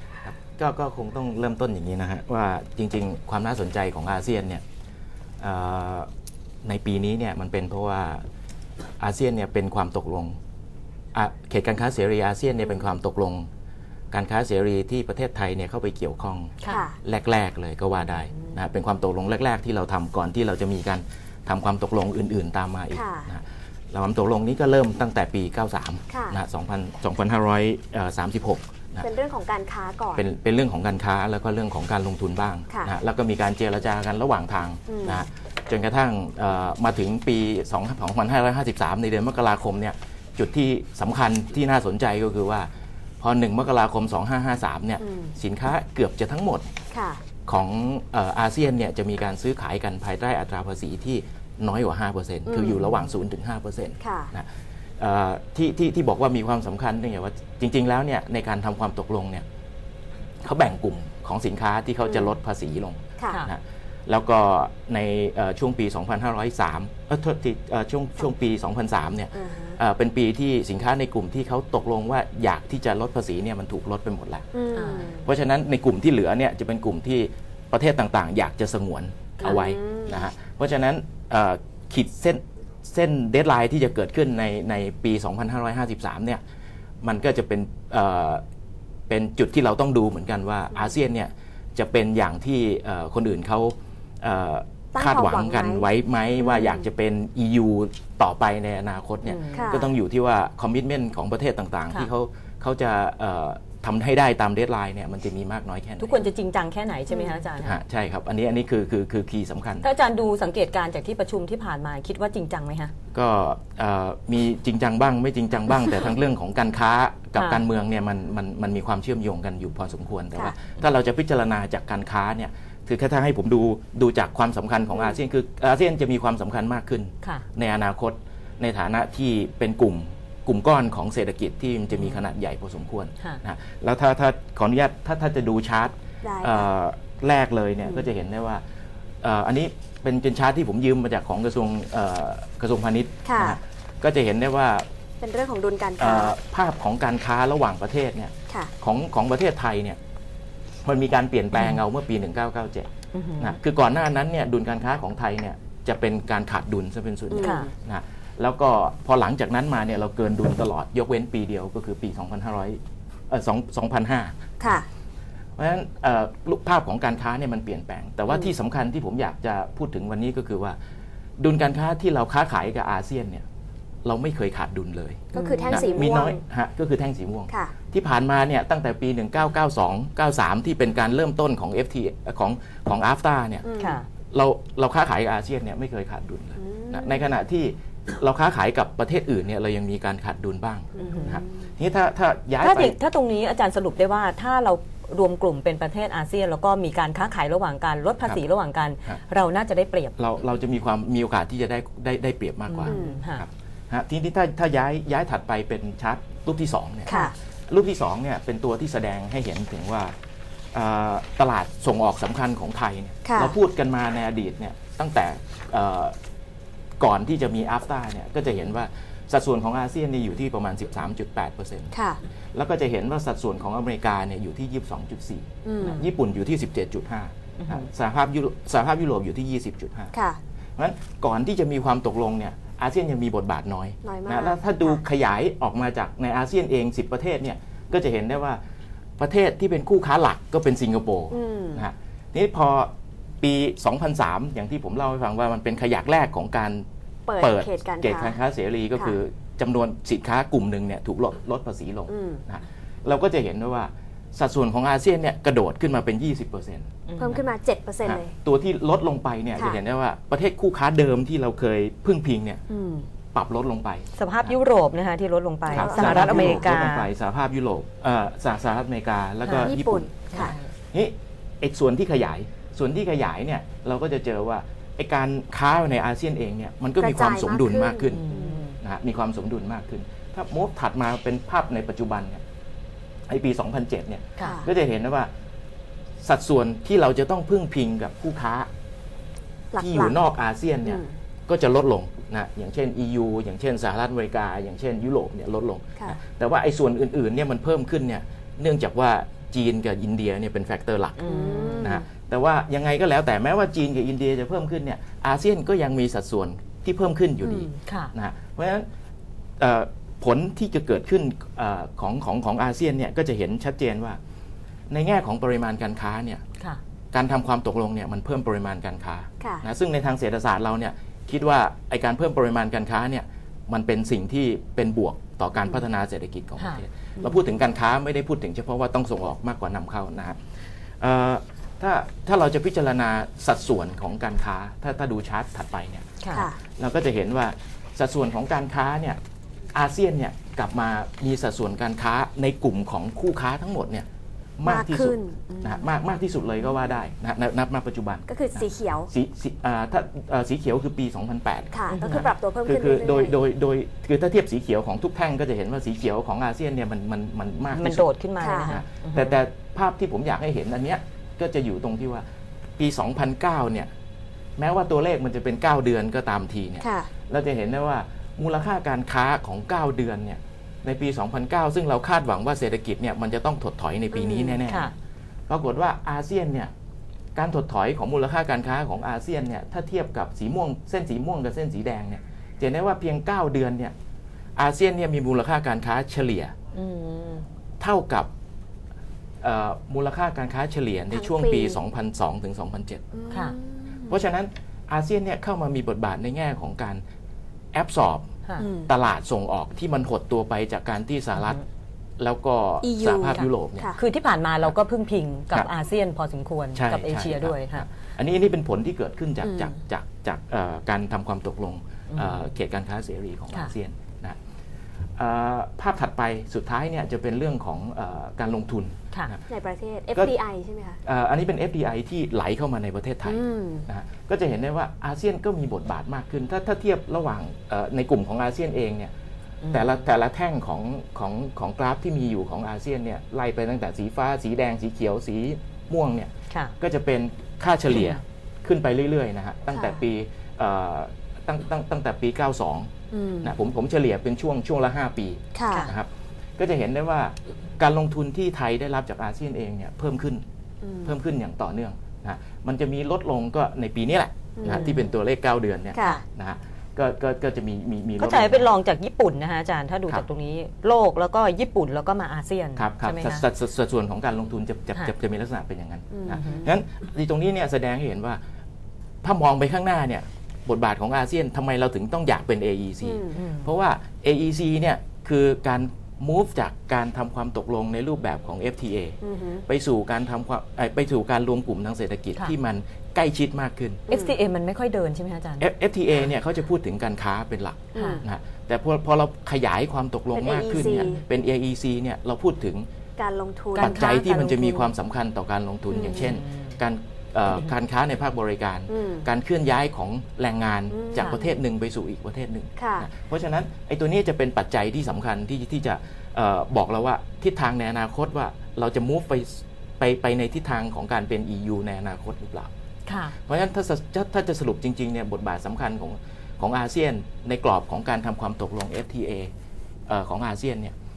ก็ก็คงต้องเริ่มต้นอย่างนี้นะฮะว่าจริง ๆ ความน่าสนใจของอาเซียนเนี่ยเอ่อในปีนี้เนี่ยมันเป็นเพราะว่าอาเซียนเนี่ยเป็นความตกลงอะเขตการค้าเสรีอาเซียนเนี่ยเป็นความตกลง การค้าเสรีที่ประเทศไทยเนี่ยเข้าไปเกี่ยวข้องค่ะค่ะแรก ๆ เลยก็ว่าได้นะเป็นความตกลงแรก ๆ ที่เราทำก่อนที่เราจะมีการทำความตกลงอื่น ๆ ตามมาอีกค่ะนะเราความตกลงนี้ก็เริ่มตั้งแต่ปีค่ะ93นะ2,000 2536นะเป็นเรื่องของการค้าก่อน เป็นเป็นเรื่องของการค้าแล้วก็เรื่องของการลงทุนบ้างค่ะนะฮะแล้วก็มีการเจรจากันระหว่างทางอืมนะฮะจนกระทั่งเอ่อมาถึงปี2 2553 ในเดือนมกราคมเนี่ยจุดที่สำคัญที่น่าสนใจก็คือว่า พอ 1 มกราคม 2553 เนี่ยอืมสินค้าเกือบจะทั้งหมดค่ะของเอ่ออาเซียนเนี่ยจะมีการซื้อขายกันภายใต้อัตราภาษีที่น้อยกว่า 5%คืออยู่ระหว่าง 0-5%ถึง5%ค่ะนะเอ่อที่ที่ที่บอกว่ามีความสำคัญเนื่องจากว่าจริง ๆ แล้วเนี่ยในการทำความตกลงเนี่ยเขาแบ่งกลุ่มของสินค้าที่เขาจะลดภาษีลงค่ะค่ะนะ แล้วก็ในเอ่อช่วงปี 2503เออโทษทีเอ่อช่วงช่วงปี 2003 เนี่ยอือฮะเอ่อเป็นปีที่สินค้าในกลุ่มที่เขาตกลงว่าอยากที่จะลดภาษีเนี่ยมันถูกลดไปหมดแล้วอืมอ่าเพราะฉะนั้นในกลุ่มที่เหลือเนี่ยจะเป็นกลุ่มที่ประเทศต่างๆ อยากจะสงวนเอาไว้อืมนะฮะ เพราะฉะนั้นเอ่อขีดเส้นเส้นเดทไลน์ที่จะเกิดขึ้นในในปี 2553 เนี่ยมันก็จะเป็นเอ่อเป็นจุดที่เราต้องดูเหมือนกันว่าอาเซียนเนี่ยจะเป็นอย่างที่เอ่อคนอื่นเขาเอ่อตั้ง คาดหวังกันความหวังไหมไว้ไหมว่าอยากจะเป็น EU ต่อไปในอนาคตเนี่ยค่ะก็ต้องอยู่ที่ว่าคอมมิชเมนต์ของประเทศต่างๆค่ะที่เขาเขาจะเอ่อทำให้ได้ตามเดทไลน์เนี่ยมันจะมีมากน้อยแค่ไหนทุกคนจะจริงจังแค่ไหนใช่ไหมคะอาจารย์ฮะใช่ครับ อันนี้อันนี้คือคือคือคีย์สำคัญ ถ้าอาจารย์ดูสังเกตการณ์จากที่ประชุมที่ผ่านมาคิดว่าจริงจังไหมคะก็เอ่อมีจริงจังบ้างไม่จริงจังบ้าง แต่ทั้งเรื่องของการค้ากับค่ะการเมืองเนี่ยมันมันมันมีความเชื่อมโยงกันอยู่พอสมควรแต่ว่าค่ะถ้าเราจะพิจารณาจากการค้าเนี่ย คือแค่ถ้าให้ผมดูดูจากความสำคัญของอาเซียนคืออาเซียนจะมีความสำคัญมากขึ้นค่ะในอนาคตในฐานะที่เป็นกลุ่มกลุ่มก้อนของเศรษฐกิจที่มันจะมีขนาดใหญ่พอสมควรค่ะนะแล้วถ้าถ้าขออนุญาตถ้าถ้าจะดูชาร์ตได้เอ่ค่ะอแรกเลยเนี่ยก็จะเห็นได้ว่าเอ่ออันนี้เป็นเป็นชาร์ตที่ผมยืมมาจากของกระทรวงเอ่อกระทรวงพาณิชย์ค่ะนะฮะก็จะเห็นได้ว่าเป็นเรื่องของดุลการเอ่ค้าอภาพของการค้าระหว่างประเทศเนี่ยค่ะของของประเทศไทยเนี่ย มันมีการเปลี่ยนแปลงเอาเมื่อปี 1997อือหือนะคือก่อนหน้านั้นเนี่ยดุลการค้าของไทยเนี่ยจะเป็นการขาดดุลซะเป็นส่วนใหญ่ค่ะ นะแล้วก็พอหลังจากนั้นมาเนี่ยเราเกินดุลตลอดยกเว้นปีเดียวก็คือปี 2500เอ่อ2 2005 ค่ะ เพราะฉะนั้นเอ่อรูปภาพของการค้าเนี่ยมันเปลี่ยนแปลง แต่ว่าที่สำคัญที่ผมอยากจะพูดถึงวันนี้ก็คือว่า ดุลการค้าที่เราค้าขายกับอาเซียนเนี่ย เราไม่เคยขาดดุลเลยก็คือแท่งนะสีมีม่วน้งอยฮะก็คือแท่งสีม่วง ค่ะ ที่ผ่านมาเนี่ยตั้งแต่ปี 1992 93 ที่เป็นการเริ่มต้นของ FT ของของ AFTA เนี่ยอืมค่ะ เราเราค้าขายกับอาเซียนเนี่ยไม่เคยขาดดุลเลยอืมนะในขณะที่เราค้าขายกับประเทศอื่นเนี่ยเรายังมีการขาดดุลบ้างนะฮะทีนี้ถ้าถ้าย้ายถ้าไปติถ้าตรงนี้อาจารย์สรุปได้ว่าถ้าเรารวมกลุ่มเป็นประเทศอาเซียน แล้วก็มีการค้าขายระหว่างกันลดภาษีระหว่างกัน ครับ เราน่าจะได้เปรียบ เราเราจะมีความมีโอกาสที่จะได้ได้ได้เปรียบมากกว่าอืมค่ะ ครับ ฮะทีนี้ถ้าถ้าย้ายย้ายถัดไปเป็นชาร์ตรูปที่2เนี่ยค่ะ รูปที่2เนี่ยเป็นตัวที่แสดงให้เห็นถึงว่าเอ่อตลาดส่งออกสำคัญของไทยเนี่ยค่ะ เราพูดกันมาในอดีตเนี่ยตั้งแต่เอ่อก่อนที่จะมี AFTA เนี่ยก็จะเห็นว่าสัดส่วนของอาเซียนเนี่ยอยู่ที่ประมาณ 13.8%ค่ะ แล้วก็จะเห็นว่าสัดส่วนของอเมริกาเนี่ยอยู่ที่อืม22.4นะญี่ปุ่นอยู่ที่ 17.5นะสหภาพยุโรสหภาพยุโรปอยู่ที่ 20.5 ค่ะ เพราะฉะนั้นก่อนที่จะมีความตกลงเนี่ย อาเซียนยังมีบทบาทน้อยน้อยมากนะแล้วถ้าดูค่ะขยายออกมาจากในอาเซียนเอง 10 ประเทศเนี่ยก็จะเห็นได้ว่าประเทศที่เป็นคู่ค้าหลักก็เป็นสิงคโปร์อืมนะฮะนี่พอปี 2003 อย่างที่ผมเล่าให้ฟังว่ามันเป็นขยักแรกของการเปิดเขตการเขตค้าการค้าเสรีก็ค่ะคือจำนวนสินค้ากลุ่มหนึ่งเนี่ยถูกลดลดภาษีลงอืมนะฮะเราก็จะเห็นได้ว่า สัดส่วนของอาเซียนเนี่ยกระโดดขึ้นมาเป็น 20%เพิ่มขึ้นมา 7%เลย ตัวที่ลดลงไปเนี่ยค่ะ จะเห็นได้ว่าประเทศคู่ค้าเดิมที่เราเคยพึ่งพิงเนี่ยอืมปรับลดลงไปสภาพยุโรปนะคะที่ลดลงไป ครับสหรัฐอเมริกา ลดลงไปสหภาพยุโรปเอ่อสหสหรัฐอเมริกาแล้วก็ญี่ญี่ปุ่ปุ่นน ค่ะ นี่ไอ้ส่วนที่ขยายส่วนที่ขยายเนี่ยเราก็จะเจอว่าไอ้การค้าในอาเซียนเองเนี่ยมันก็มีความสมดุลมากขึ้น อืม นะฮะมีความสมดุลมากขึ้น ถ้ามูฟถัดมาเป็นภาพในปัจจุบันเนี่ย ไอ้ปี 2007 เนี่ย ค่ะ ก็จะเห็นได้ว่า สัดส่วนที่เราจะต้องพึ่งพิงกับคู่ค้า หลักที่อๆยู่นอกอาเซียนเนี่ย อืมก็จะลดลงนะอย่างเช่น EU อย่างเช่นสหรัฐอเมริกา อย่างเช่นยุโรปเนี่ยลดลงค่ะ นะแต่ว่าไอ้ส่วนอื่นๆเนี่ยมันเพิ่มขึ้นเนี่ยเนื่องจากว่าจีนกับอินเดียเนี่ยเป็นแฟกเตอร์หลักอืม นะฮะแต่ว่ายังไงก็แล้วแต่แม้ว่าจีนกับอินเดียจะเพิ่มขึ้นเนี่ยอาเซียนก็ยังมีสัดส่วนที่เพิ่มขึ้นอยู่ดี ค่ะ นะฮะเพราะฉะนั้นเอ่อ ผลที่จะเกิดขึ้นเออของของของอาเซียนเนี่ยก็จะเห็นชัดเจนว่า ในแง่ของปริมาณการค้าเนี่ยค่ะการทำความตกลงเนี่ยมันเพิ่มปริมาณการค้าค่ะนะซึ่งในทางเศรษฐศาสตร์เราเนี่ยคิดว่าไอการเพิ่มปริมาณการค้าเนี่ยมันเป็นสิ่งที่เป็นบวกต่อการพัฒนาเศรษฐกิจของประเทศเราพูดถึงการค้าไม่ได้พูดถึงเฉพาะว่าต้องส่งออกมากกว่านำเข้านะครับเอ่อถ้าถ้าเราจะพิจารณาสัดส่วนของการค้าถ้าถ้าดูชาร์ตถัดไปเนี่ยค่ะค่ะเราก็จะเห็นว่าสัดส่วนของการค้าเนี่ย อาเซียนเนี่ยกลับมามีสัดส่วนการค้าในกลุ่มของคู่ค้าทั้งหมดเนี่ยมากที่สุดมากขึ้นอืมนะฮะมากมากที่สุดเลยก็ว่าได้นะฮะณณณปัจจุบันก็คือสีเขียวสีสีอ่าถ้าอ่าสีเขียวคือปี 2008 ค่ะก็คือปรับตัวเพิ่มคือขึ้นคือเรื่อยๆโดยโดยโดยคือถ้าเทียบสีเขียวของทุกแท่งก็จะเห็นว่าสีเขียวของอาเซียนเนี่ยมันมันมันมากมันที่โดสุดดขึ้นมาเลยนะนะคะแต่แต่ภาพที่ผมอยากให้เห็นอันเนี้ยก็จะอยู่ตรงที่ว่าปี 2009 เนี่ยแม้ว่าตัวเลขมันจะเป็น 9 เดือนก็ตามทีเนี่ยค่ะเราจะเห็นได้ว่า มูลค่าการค้าของ 9 เดือนเนี่ยในปี 2009 ซึ่งเราคาดหวังว่าเศรษฐกิจเนี่ยมันจะต้องถดถอยในปีนี้อืมแน่ค่ะๆปรากฏว่าอาเซียนเนี่ยการถดถอยของมูลค่าการค้าของอาเซียนเนี่ยถ้าเทียบกับสีม่วงเส้นสีม่วงกับเส้นสีแดงเนี่ยจะเห็นได้ว่าเพียง 9 เดือนเนี่ยอาเซียนเนี่ยมีมูลค่าการค้าเฉลี่ยอืมเท่ากับเอ่อมูลค่าการค้าเฉลี่ยในทั้งช่วงปีปี 2002 ถึง 2007ค่ะเพราะฉะนั้นอาเซียนเนี่ยเข้ามามีบทบาทในแง่ของการ แอบสอบค่ะอืมตลาดส่งออกที่มันหดตัวไปจากการที่สหรัฐ แล้วก็ EU สหภาพค่ะยุโรปเนี่ยค่ะคือที่ผ่านมาเราก็พึ่งพิงกัครับบอาเซียนพอสมควรใช่กับเอเชียใช่ด้วยครัค่ะบอันนี้อันนี้เป็นผลที่เกิดขึ้นจากอืมจากจากจากเอ่อการทำความตกลงเอ่อเขตการค้าเสรีของค่ะอาเซียนนะเอ่อ ภาพถัดไปสุดท้ายเนี่ยจะเป็นเรื่องของเอ่อการลงทุนค่ะนะในประเทศก็ FDI ใช่ไหมคะเอ่ออันนี้เป็น FDI ที่ไหลเข้ามาในประเทศไทยอืมนะฮะก็จะเห็นได้ว่าอาเซียนก็มีบทบาทมากขึ้น ถ้าถ้าเทียบระหว่างเอ่อในกลุ่มของอาเซียนเองเนี่ยแต่ละแต่ละแท่งของของของกราฟที่มีอยู่ของอาเซียนเนี่ยไล่ไปตั้งแต่สีฟ้า สีแดงสีเขียวสีม่วงเนี่ยค่ะก็จะเป็นค่าเฉลี่ยขึ้นไปเรื่อยๆนะฮะตั้งแต่ค่ะปีเอ่อ ตั้งตั้งตั้งแต่ปี 92อืมนะผมผมเฉลี่ยเป็นช่วงช่วงละ 5 ปีค่ะนะครับก็จะเห็นได้ว่าการลงทุนที่ไทยได้รับจากอาเซียนเองเนี่ยเพิ่มขึ้นอืมเพิ่มขึ้นอย่างต่อเนื่องนะมันจะมีลดลงก็ในปีนี้แหละนะฮะอืมที่เป็นตัวเลข 9 เดือนเนี่ยค่ะนะฮะก็ก็ก็จะมีมีมีลดเข้าใจลเป็นรองจากญี่ปุ่นนะคะอาจารย์ถ้าดูครับจากตรงนี้โลกแล้วก็ญี่ปุ่นแล้วก็มาอาเซียนครับครับใช่ไหมสัดคะสัดสัดสัดส่วนของการลงทุนจะจะค่ะจะจะมีลักษณะเป็นอย่างนั้นอืมนะงั้นที่ตรงนี้เนี่ยแสดงให้เห็นว่าถ้ามองไปข้างหน้าเนี่ย บทบาทของอาเซียนทำไมเราถึงต้องอยากเป็น AEC อืมอืมเพราะว่า AEC เนี่ยคือการ move จากการทำความตกลงในรูปแบบของ FTA อือหือไปสู่การทำความเอ่อไปสู่การรวมกลุ่มทางเศรษฐกิจค่ะที่มันใกล้ชิดมากขึ้น FTA มันไม่ค่อยเดินใช่ไหมคะอาจารย์ F- FTA เนี่ยเขาจะพูดถึงการค้าเป็นหลักอืมนะฮะแต่พอพอเราขยายความตกลงเป็นมากขึ้นเนี่ย AEC เป็น AEC เนี่ยเราพูดถึงการลงทุนกาปัรจค้าจัยที่มันจะมีการลงทุนความสำคัญต่อการลงทุนอืมอย่างเช่น การเอ่อ การค้าในภาคบริการอืมการเคลื่อนย้ายของแรงงานอืมจากประเทศหนึ่งไปสู่อีกประเทศหนึ่งค่ะนะเพราะฉะนั้นไอ้ตัวนี้จะเป็นปัจจัยที่สำคัญที่ที่จะเอ่อบอกเราว่าทิศทางในอนาคตว่าเราจะ move ไปไปไปในทิศทางของการเป็น EU ในอนาคตหรือเปล่าค่ะเพราะฉะนั้นถ้าจะถ้าจะสรุปจริงๆเนี่ยบทบาทสำคัญของของอาเซียนในกรอบของการทำความตกลง FTA เอ่อของอาเซียนเนี่ย